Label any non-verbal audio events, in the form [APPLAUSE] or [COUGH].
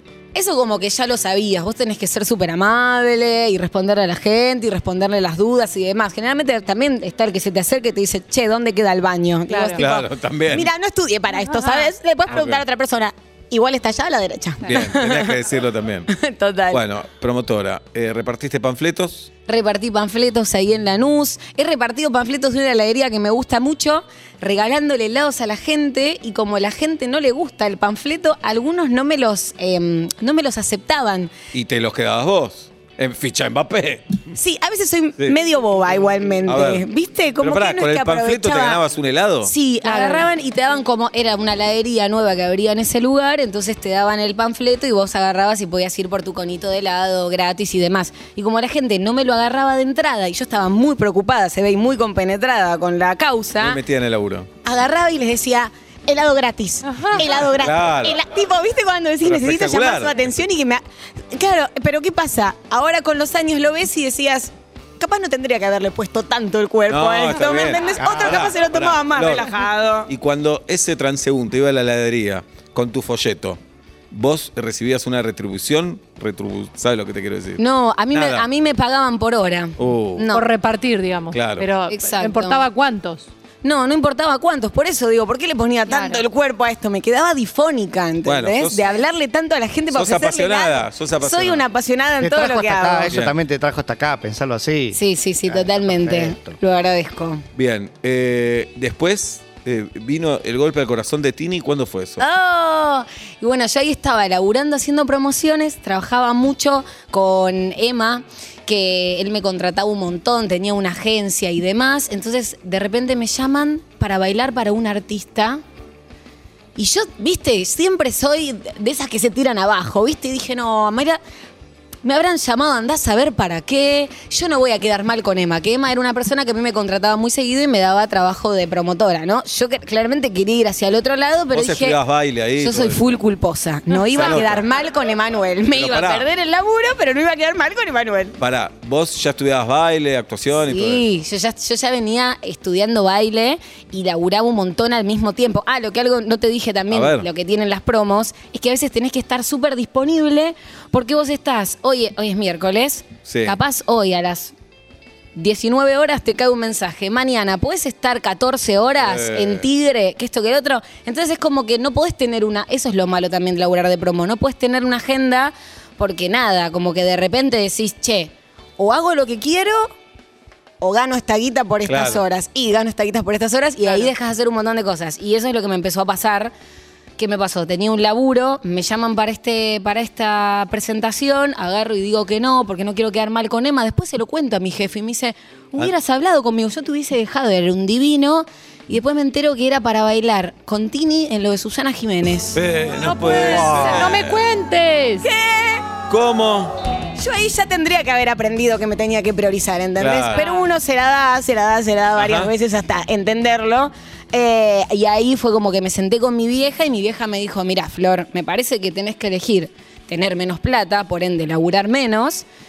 Eso como que ya lo sabías, vos tenés que ser súper amable y responderle a la gente y responderle las dudas y demás. Generalmente también está el que se te acerca y te dice, che, ¿dónde queda el baño? Y Claro. vos tipo, Claro, también. Ah, Mira, no estudié para esto, ¿sabes? Le puedes preguntar a otra persona, igual está allá a la derecha. Bien, tenías que decirlo también. [LAUGHS] Total. Bueno, promotora, eh, ¿repartiste panfletos? Repartí panfletos ahí en Lanús. He repartido panfletos de una heladería que me gusta mucho, regalándole helados a la gente. Y como la gente no le gusta el panfleto, algunos no me los, em, no me los aceptaban. Y te los quedabas vos. En ficha Mbappé. Sí, a veces soy Sí. medio boba igualmente. A ver. Eh, ¿Viste? Como Pero pará, que no ¿con es el que panfleto te aprovechaba. ganabas un helado? Sí, Claro. agarraban y te daban como, era una heladería nueva que abría en ese lugar, entonces te daban el panfleto y vos agarrabas y podías ir por tu conito de helado gratis y demás. Y como la gente no me lo agarraba de entrada y yo estaba muy preocupada, se ve y muy compenetrada con la Me causa, metía en el laburo. agarraba y les decía... Helado gratis. Helado gratis. Claro. hela-". tipo, ¿viste cuando decís Pero necesito llamar su espectacular. atención y que me. ha-". Claro, pero ¿qué pasa? Ahora con los años lo ves y decías, capaz no tendría que haberle puesto tanto el cuerpo No, está a esto, ¿me bien. entendés? Ah, Otro pará, capaz se lo pará. tomaba más No. relajado. Y cuando ese transeúnte iba a la heladería con tu folleto, ¿vos recibías una retribución? Retribu- ¿Sabes lo que te quiero decir? No, a mí, me, Nada. a mí me pagaban por hora. Uh. No. Por repartir, digamos. Claro. Pero Exacto. no importaba cuántos. No, no importaba cuántos. Por eso digo, ¿por qué le ponía tanto Claro. el cuerpo a esto? Me quedaba difónica, ¿entendés? Bueno, sos- de hablarle tanto a la gente para sos ofrecerle apasionada, nada. sos apasionada. Soy una apasionada en Te todo trajo lo que hasta acá, hago. eso Bien. también te trajo hasta acá, pensarlo así. Sí, sí, sí, Claro, totalmente. perfecto. Lo agradezco. Bien, eh, después eh, vino el golpe al corazón de Tini. ¿Cuándo fue eso? ¡Oh! Y bueno, yo ahí estaba laburando haciendo promociones, trabajaba mucho con Emma, que él me contrataba un montón, tenía una agencia y demás. Entonces, de repente me llaman para bailar para un artista. Y yo, viste, siempre soy de esas que se tiran abajo, viste. Y dije, no, Mayra, me habrán llamado, andás a ver para qué. Yo no voy a quedar mal con Emma, que Emma era una persona que a mí me contrataba muy seguido y me daba trabajo de promotora, ¿no? Yo que- claramente quería ir hacia el otro lado, pero Vos dije. estudiabas baile ahí, Yo todo soy eso. full culposa. No iba a nota. quedar mal con Emanuel. Me Pero iba pará. a perder el laburo, pero no iba a quedar mal con Emanuel. Pará, vos ya estudiabas baile, actuación y todo eso. Sí, yo ya, yo ya venía estudiando baile y laburaba un montón al mismo tiempo. Ah, lo que algo no te dije A ver. también, lo que tienen las promos, es que a veces tenés que estar súper disponible porque vos estás, hoy, hoy es miércoles, Sí. capaz hoy a las 19 horas te cae un mensaje, mañana podés estar 14 horas Eh. en Tigre, que esto que el otro. Entonces es como que no podés tener una, eso es lo malo también de laburar de promo, no podés tener una agenda porque nada, como que de repente decís, che, o hago lo que quiero o gano esta guita por estas Claro. horas y gano esta guita por estas horas y ahí dejas de hacer un montón de cosas. Y eso es lo que me empezó a pasar. ¿Qué me pasó? Tenía un laburo, me llaman para, este, para esta presentación, agarro y digo que no, porque no quiero quedar mal con Emma. Después se lo cuento a mi jefe y me dice, hubieras hablado conmigo, yo te hubiese dejado, era un divino. Y después me entero que era para bailar con Tini en lo de Susana Jiménez. Eh, no, puede ser. ¡No me cuentes! ¿Cómo? Yo ahí ya tendría que haber aprendido que me tenía que priorizar, ¿entendés? Claro. Pero uno se la da, se la da, se la da varias Ajá. veces hasta entenderlo. Eh, y ahí fue como que me senté con mi vieja y mi vieja me dijo, mira, Flor, me parece que tenés que elegir tener menos plata, por ende laburar menos,